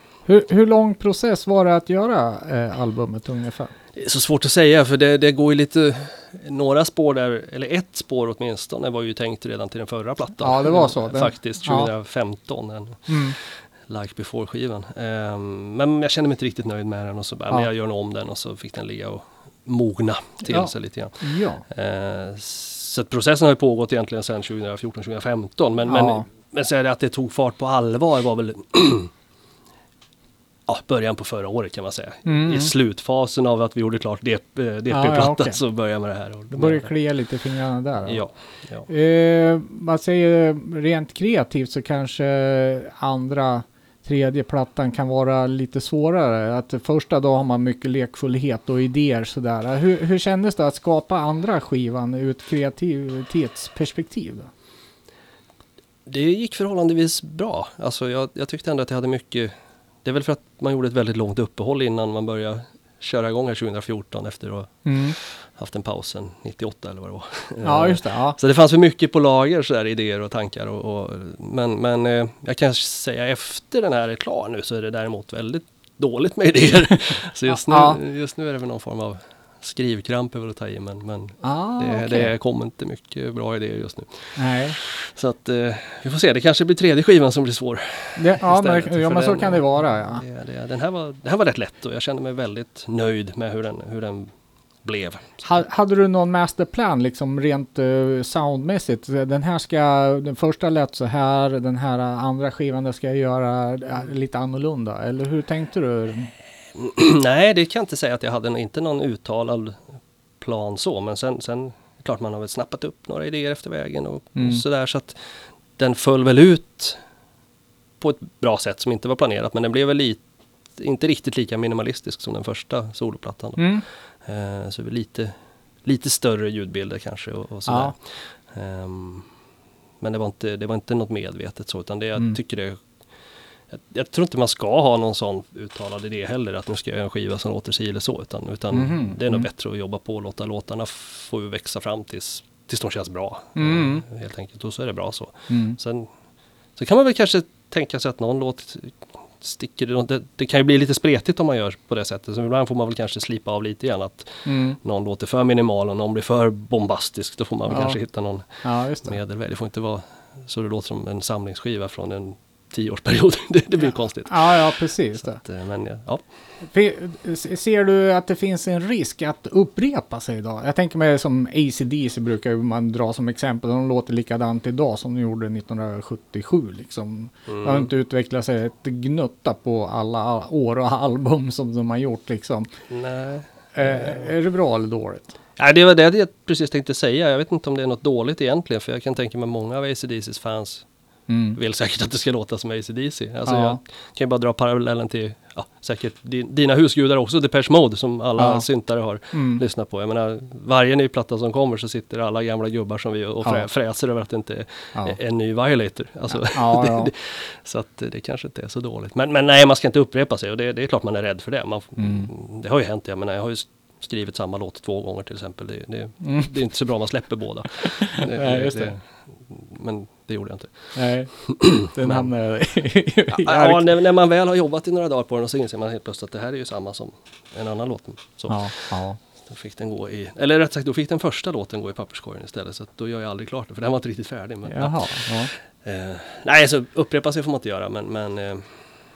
hur, hur lång process var det att göra eh, albumet ungefär? Det är så svårt att säga för det, det går ju lite några spår där, eller ett spår åtminstone var ju tänkt redan till den förra plattan. Ja, det var så. Den- Faktiskt, ja. 2015. Den Mm. Like Before-skivan. Ehm, men jag kände mig inte riktigt nöjd med den och så bara, Ja. men jag gör om den och så fick den ligga och mogna till Ja. sig lite grann. Ja, Ehm, så processen har ju pågått egentligen sedan 2014-2015 men, Ja. men, men så är det att det tog fart på allvar var väl ja, början på förra året kan man säga. Mm. I slutfasen av att vi gjorde klart DP, DP-plattan Ja, ja, okej. så började med det här. Det börjar klia lite i fingrarna där. då. Ja, ja. Eh, man säger rent kreativt så kanske andra, tredje plattan kan vara lite svårare. Att första då har man mycket lekfullhet och idéer sådär. Hur, hur kändes det att skapa andra skivan ur ett kreativitetsperspektiv? Då? Det gick förhållandevis bra. Alltså jag, jag tyckte ändå att jag hade mycket Det är väl för att man gjorde ett väldigt långt uppehåll innan man började köra igång här 2014 efter att ha Mm. haft en paus sen 98 eller vad det var. Ja, just det. Ja. Så det fanns för mycket på lager sådär idéer och tankar och, och men, men eh, jag kan säga efter den här är klar nu så är det däremot väldigt dåligt med idéer. så just nu, just nu är det väl någon form av skrivkramp över att ta i men, men Ah, det, okej. det kommer inte mycket bra idéer just nu. Nej. Så att eh, vi får se, det kanske blir tredje skivan som blir svår. Det, ja, men, ja, men så den- kan det vara. Ja. Det, det, den, här var, den här var rätt lätt och jag kände mig väldigt nöjd med hur den, hur den blev. Ha- Hade du någon masterplan liksom rent uh, soundmässigt? Den här ska, den första lät så här, den här andra skivan ska jag göra eh, lite annorlunda. Eller hur tänkte du? Nej, det kan jag inte säga att jag hade inte någon uttalad plan så, men sen, sen klart man har väl snappat upp några idéer efter vägen och, Mm. och sådär så att den föll väl ut på ett bra sätt som inte var planerat, men den blev väl lite, inte riktigt lika minimalistisk som den första soloplattan. Mm. Eh, så lite, lite större ljudbilder kanske och, och sådär. Ehm, men det var, inte, det var inte något medvetet så, utan det jag Mm. tycker det jag, jag tror inte man ska ha någon sån uttalad idé heller, att nu ska jag göra en skiva som låter si eller så, utan, utan Mhm, det är nog mm. bättre att jobba på och låta låtarna få växa fram tills, tills de känns bra. Mm. Eh, helt enkelt, och så är det bra så. Mm. Sen så kan man väl kanske tänka sig att någon låt sticker, det, det kan ju bli lite spretigt om man gör på det sättet, så ibland får man väl kanske slipa av lite grann att Mm. någon låter för minimal och någon blir för bombastisk. Då får man väl Ja. kanske hitta någon Ja, medelväg. Det får inte vara så det låter som en samlingsskiva från en tioårsperiod. det, det blir konstigt. Ja, ja, precis. Att, eh, men ja, ja. Ser du att det finns en risk att upprepa sig idag? Jag tänker mig som ACDC brukar man dra som exempel. De låter likadant idag som de gjorde 1977. Liksom. Det har Mm. inte utvecklat sig ett gnutta på alla år och album som de har gjort. Liksom. Nej. Eh, är det bra eller dåligt? Nej, det var det jag precis tänkte säga. Jag vet inte om det är något dåligt egentligen. För jag kan tänka mig många av ACDCs fans Mm. vill säkert att det ska låta som ACDC. Alltså Ja. jag kan ju bara dra parallellen till ja, säkert din, dina husgudar också, Depeche Mode som alla Ja. syntare har Mm. lyssnat på. Jag menar, varje ny platta som kommer så sitter alla gamla gubbar som vi och frä, Ja. fräser över att det inte är Ja. en ny Violator. Alltså, det, det, så att det kanske inte är så dåligt. Men, men nej, man ska inte upprepa sig och det, det är klart man är rädd för det. Man, Mm. Det har ju hänt, jag menar, jag har ju skrivit samma låt två gånger till exempel. Det, det, Mm. det är inte så bra om man släpper båda. Det, Nej, just det. Men det gjorde jag inte. Nej, den Men- hamnar i Ja, när, när man väl har jobbat i några dagar på den så inser man helt plötsligt att det här är ju samma som en annan låt. Så Ja, ja. då fick den gå i, eller rätt sagt då fick den första låten gå i papperskorgen istället. Så då gör jag aldrig klart det, för den var inte riktigt färdig. Men, ja. Jaha, ja. Eh, nej, så upprepa sig får man inte göra, men, men eh,